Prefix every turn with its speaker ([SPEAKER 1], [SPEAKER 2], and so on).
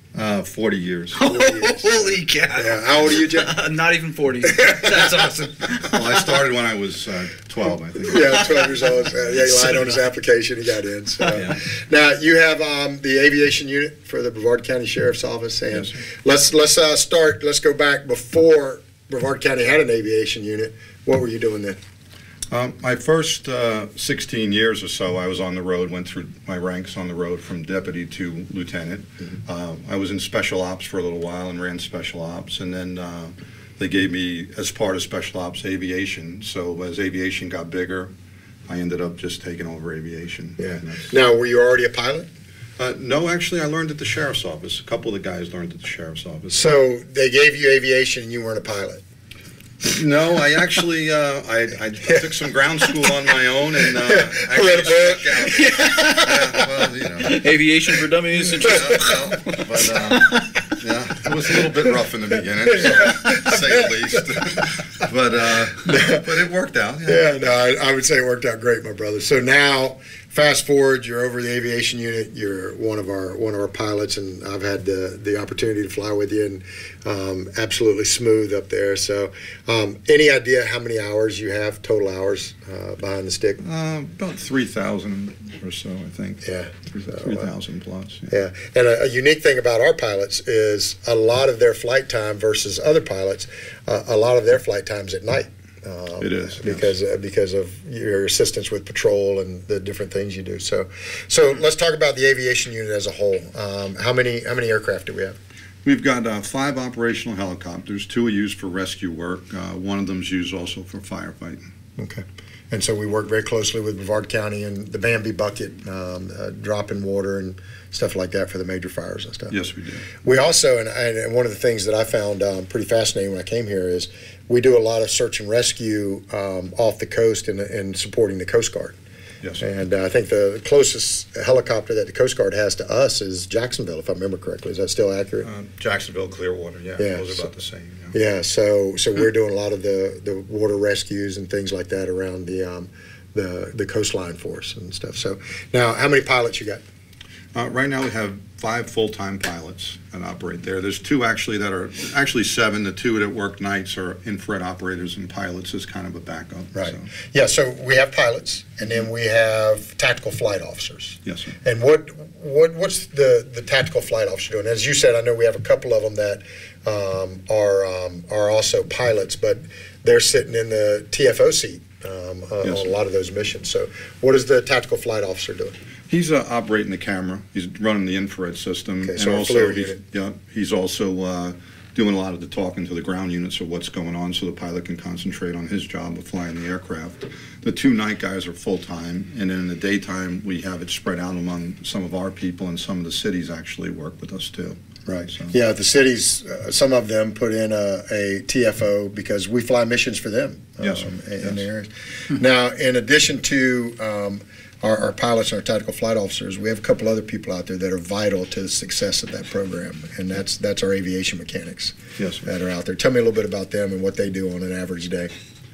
[SPEAKER 1] Uh, 40 years.
[SPEAKER 2] Holy cow.
[SPEAKER 3] Yeah. How old are you, John?
[SPEAKER 2] Not even 40. That's awesome.
[SPEAKER 1] Well, I started when I was uh, 12, I think.
[SPEAKER 3] Yeah, 12 years old. Uh, yeah, he lied on his application. He got in. So.
[SPEAKER 1] Yeah.
[SPEAKER 3] Now you have um, the aviation unit for the Brevard County Sheriff's Office, and
[SPEAKER 1] Yes,
[SPEAKER 3] let's let's uh, start. Let's go back before Brevard County had an aviation unit. What were you doing then?
[SPEAKER 1] Um, my first uh, 16 years or so, I was on the road, went through my ranks on the road from deputy to lieutenant. Uh, I was in special ops for a little while and ran special ops, and then uh, they gave me, as part of special ops, aviation. So as aviation got bigger, I ended up just taking over aviation.
[SPEAKER 3] Yeah. Now, were you already a pilot?
[SPEAKER 1] Uh, no, actually, I learned at the sheriff's office. A couple of the guys learned at the sheriff's office.
[SPEAKER 3] So they gave you aviation, and you weren't a pilot.
[SPEAKER 1] No, I actually uh, I, I took some ground school on my own and uh,
[SPEAKER 3] Read a book.
[SPEAKER 1] struck out. Yeah, well, you know,
[SPEAKER 2] Aviation for dummies.
[SPEAKER 1] yeah, well, but uh, yeah, it was a little bit rough in the beginning, so, to say the least. but uh, but it worked out. Yeah.
[SPEAKER 3] Yeah, no, I, I would say it worked out great, my brother. So now, fast forward, you're over the aviation unit. You're one of our one of our pilots, and I've had the the opportunity to fly with you, and um, absolutely smooth up there. So, um, any idea how many hours you have total hours uh, behind the stick?
[SPEAKER 1] Uh, about three thousand or so, I think.
[SPEAKER 3] Yeah.
[SPEAKER 1] Three
[SPEAKER 3] So, uh,
[SPEAKER 1] thousand plus. Yeah.
[SPEAKER 3] Yeah, and a, a unique thing about our pilots is a lot of their flight time versus other pilots. Uh, a lot of their flight times at night. Um,
[SPEAKER 1] It is, yes.
[SPEAKER 3] because uh, because of your assistance with patrol and the different things you do. So, so let's talk about the aviation unit as a whole. Um, how many how many aircraft do we have?
[SPEAKER 1] We've got uh, five operational helicopters. Two are used for rescue work. Uh, one of them is used also for firefighting.
[SPEAKER 3] Okay. And so we work very closely with Brevard County and the Bambi bucket, um, uh, dropping water and stuff like that for the major fires and stuff.
[SPEAKER 1] Yes, we do.
[SPEAKER 3] We also, and, and one of the things that I found um, pretty fascinating when I came here is we do a lot of search and rescue um, off the coast and, and supporting the Coast Guard.
[SPEAKER 1] Yes.
[SPEAKER 3] And uh, I think the closest helicopter that the Coast Guard has to us is Jacksonville, if I remember correctly. Is that still accurate?
[SPEAKER 1] Uh, Jacksonville, Clearwater. Yeah,
[SPEAKER 3] Yeah,
[SPEAKER 1] those are
[SPEAKER 3] so-
[SPEAKER 1] about the same. Yeah.
[SPEAKER 3] Yeah, so so we're doing a lot of the, the water rescues and things like that around the um, the the coastline force and stuff. So now, how many pilots you got?
[SPEAKER 1] Uh, right now, we have five full-time pilots that operate there. There's two actually that are actually seven. The two that work nights are infrared operators and pilots as kind of a backup.
[SPEAKER 3] Right.
[SPEAKER 1] So,
[SPEAKER 3] Yeah, so we have pilots, and then we have tactical flight officers.
[SPEAKER 1] yes, sir.
[SPEAKER 3] And what what what's the the tactical flight officer doing? As you said, I know we have a couple of them that um, are um, are also pilots, but they're sitting in the TFO seat um, uh,
[SPEAKER 1] Yes,
[SPEAKER 3] on a lot of those missions. So, what is the tactical flight officer doing?
[SPEAKER 1] He's uh, operating the camera. He's running the infrared system,
[SPEAKER 3] Okay,
[SPEAKER 1] and
[SPEAKER 3] so a
[SPEAKER 1] also he's,
[SPEAKER 3] unit.
[SPEAKER 1] yeah, he's also uh, doing a lot of the talking to the ground units of what's going on, so the pilot can concentrate on his job of flying the aircraft. The two night guys are full time, and then in the daytime we have it spread out among some of our people, and some of the cities actually work with us too.
[SPEAKER 3] Right.
[SPEAKER 1] So-
[SPEAKER 3] Yeah, the cities, uh, some of them put in a, a TFO because we fly missions for them
[SPEAKER 1] Yes,
[SPEAKER 3] um, in, in
[SPEAKER 1] Yes.
[SPEAKER 3] the areas. Now, in addition to um, our, our pilots and our tactical flight officers, we have a couple other people out there that are vital to the success of that program, and that's that's our aviation mechanics
[SPEAKER 1] Yes, sir.
[SPEAKER 3] that are out there. Tell me a little bit about them and what they do on an average day.